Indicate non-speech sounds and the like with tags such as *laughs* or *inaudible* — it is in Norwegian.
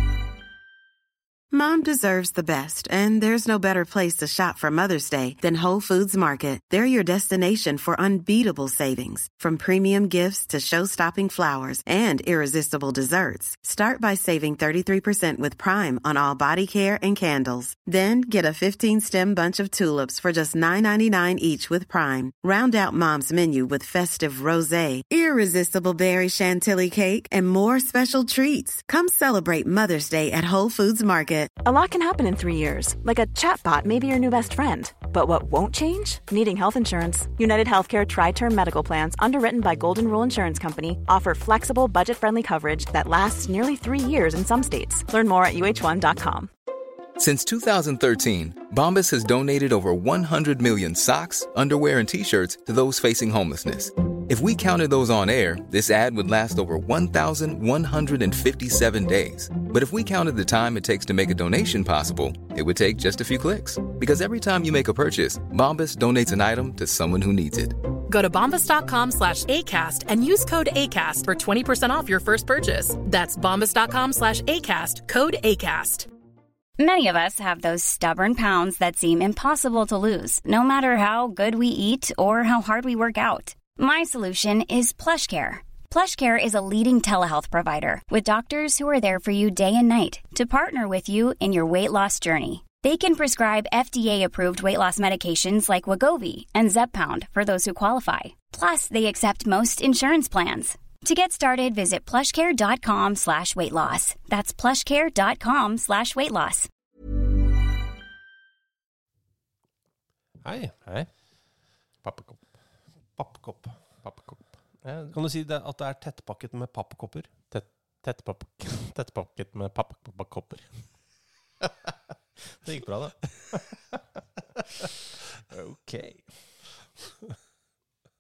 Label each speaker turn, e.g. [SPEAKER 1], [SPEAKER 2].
[SPEAKER 1] Mom deserves the best, and there's no better place to shop for Mother's Day than Whole Foods Market. They're your destination for unbeatable savings, from premium gifts to show-stopping flowers and irresistible desserts. Start by saving 33% with Prime on all body care and candles. Then get a 15-stem bunch of tulips for just $9.99 each with Prime. Round out Mom's menu with festive rosé, irresistible berry chantilly cake, and more special treats. Come celebrate Mother's Day at Whole Foods Market.
[SPEAKER 2] A lot can happen in three years, like a chatbot may be your new best friend. But what won't change? Needing health insurance. United Healthcare Tri Term Medical Plans, underwritten by Golden Rule Insurance Company, offer flexible, budget friendly coverage that lasts nearly three years in some states. Learn more at uh1.com.
[SPEAKER 3] Since 2013, Bombas has donated over 100 million socks, underwear, and t shirts to those facing homelessness. If we counted those on air, this ad would last over 1,157 days. But if we counted the time it takes to make a donation possible, it would take just a few clicks. Because every time you make a purchase, Bombas donates an item to someone who needs it.
[SPEAKER 4] Go to bombas.com slash ACAST and use code ACAST for 20% off your first purchase. That's bombas.com slash ACAST, code ACAST.
[SPEAKER 5] Many of us have those stubborn pounds that seem impossible to lose, no matter how good we eat or how hard we work out. My solution is PlushCare. PlushCare is a leading telehealth provider with doctors who are there for you day and night to partner with you in your weight loss journey. They can prescribe FDA-approved weight loss medications like Wagovi and Zepbound for those who qualify. Plus, they accept most insurance plans. To get started, visit plushcare.com slash weight loss. That's plushcare.com slash weight loss.
[SPEAKER 6] Hei.
[SPEAKER 7] Hei. Pappakopp.
[SPEAKER 6] Pappkopp.
[SPEAKER 7] Pappakopp. Eh,
[SPEAKER 6] Kan du si det, at det er tettpakket med pappkopper?
[SPEAKER 7] tettpakket, *laughs* tettpakket med pappkopper. det gikk bra, det. *laughs* ok.